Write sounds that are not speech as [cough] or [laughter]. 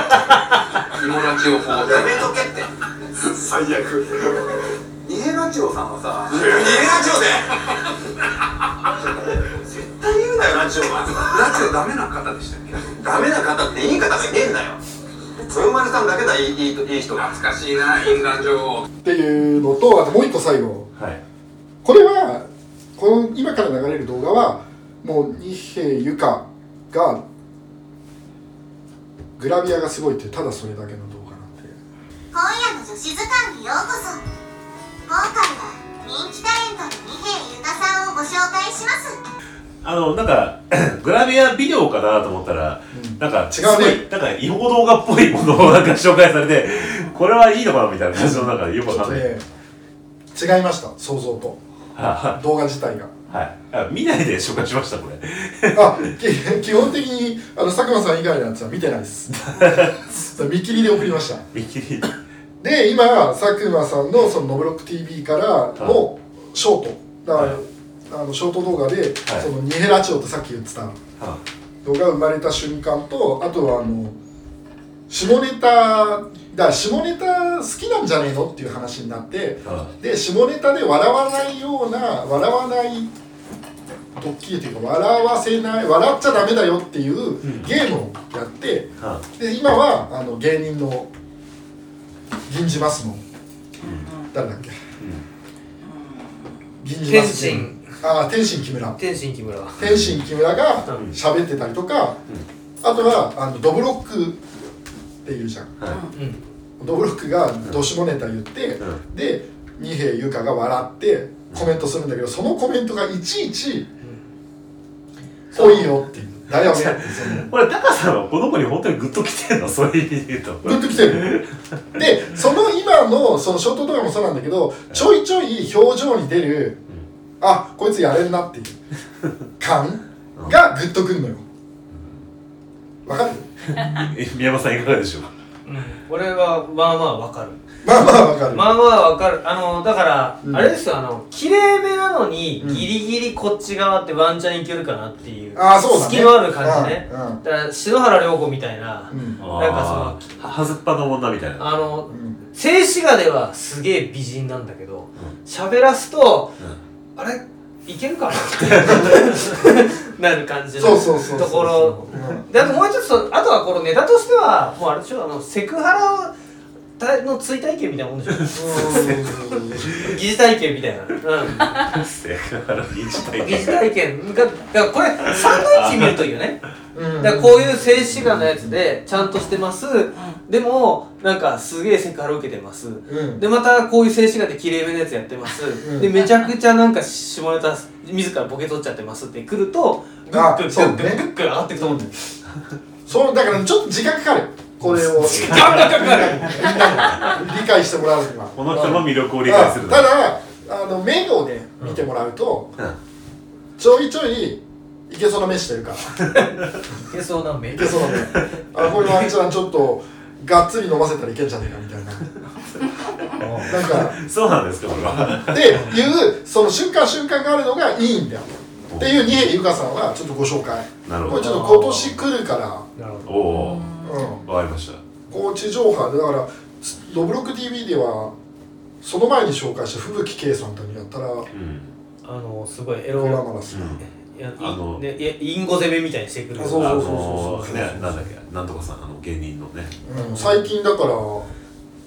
芋ラチオ法。でやめとけって。最悪。ニヘラチオさんはさ逃げラジオで。絶対言うなよラジオは。ラチオダメな方でしたっけ？ダメな方っていい方がいねえんだよ豊丸さんだけだいいいいいい人が。懐かしいな印鑑状っていうのとあともう一個最後。はい。これはこの今から流れる動画はもう二平ゆかがグラビアがすごいってただそれだけの動画なんで今夜の女子図鑑にようこそ。今回は人気タレントの二平ゆかさんをご紹介しますあのなんか [clears throat] グラビアビデオかなと思ったら、うん。なんか違うね。なんか違法動画っぽいものをなんか紹介されてこれはいいのかなみたいな感じのなんかよくわかんない、ね。違いました想像とは動画自体がいはいあ見ないで紹介しましたこれあき基本的にあの佐久間さん以外のやつは見てないです見切りで送りました見切りで今佐久間さんのその「ノブロック TV」からのショートだから、はいあのショート動画で、そのニヘラチオってさっき言ってたは動画が生まれた瞬間とあとはあの下ネタだから下ネタ好きなんじゃねえのっていう話になってはで下ネタで笑わないような笑わないドッキリというか笑わせない笑っちゃダメだよっていうゲームをやってはで今はあの芸人の銀じますの誰だっけ？銀じますああ天心木村。天心木村。天心木村がうん。喋ってたりとか、あとはあのドブロックっていうじゃん。ドブロックがどしもネタ言って、うん。で二平優香が笑ってコメントするんだけどそのコメントがいちいち「多いよ」っていう「だよね」ってそのこれタカさんはこの子に本当にグッときてんの？そういう意味で言うと。グッときてる。でその今のそのショート動画もそうなんだけどちょいちょい表情に出るあこいつやれんなっていう。感がグッとくんのよ。わかる？え [laughs] 宮本さんいかがでしょう？かうん。俺はまあまあわかる。まあまあわかる、まあまあわかる。あのだから、うん。あれですよあの綺麗めなのにうん。ギリギリこっち側ってワンチャンいけるかなっていうああそうだね。隙のある感じね。うんだから篠原涼子みたいな、うん。うんなんかそのはずっぱの女みたいな。あのうん。静止画ではすげえ美人なんだけど喋、らすとあれ？いけるかな？っ [laughs] てなる感じのところ。うんであともう一つあとはこのネタとしてはもうあれでしょ？あのセクハラの追体験みたいなもんでしょ。疑似体験みたいな、うん、セクハラ認知体疑似験体験。がだからこれサンドイッチ見るといいよね。うん。だからこういう静止画のやつでちゃんとしてます。でもなんかすげえセクハラ受けてます。うん。でまたこういう静止画で綺麗めのやつやってます、ん。でめちゃくちゃなんか下ネタ自らボケ取っちゃってます。って来るとグッあグッグッグッグッ上がっていくと思うんだよ。そうだからちょっと時間かかるこれを。時間がかかるみんなに理解してもらうには。この人の魅力を理解するあただあのメガで見てもらうと、うん。ちょいちょいいけそうな目してるから。いけそうな目。いけそうな目。あこれワンちゃんちょっとがっつり飲ませたらいけんじゃねえかみたいな。なんか。そうなんですかこれは。っていうその瞬間瞬間があるのがいいんだよ。っていう二平ゆかさんはちょっとご紹介。なるほど。これちょっと今年来るから。なるほおおうん。わかりました。こう地上波でだからドブロック TV ではその前に紹介した吹雪圭さんとやったらグうん。どあのすごいエロラマラスな、うん。いやあのいねいやインゴ攻めみたいにしてくる。ああそうそうのーねなんだっけなんとかさんあの芸人のね。うん。最近だから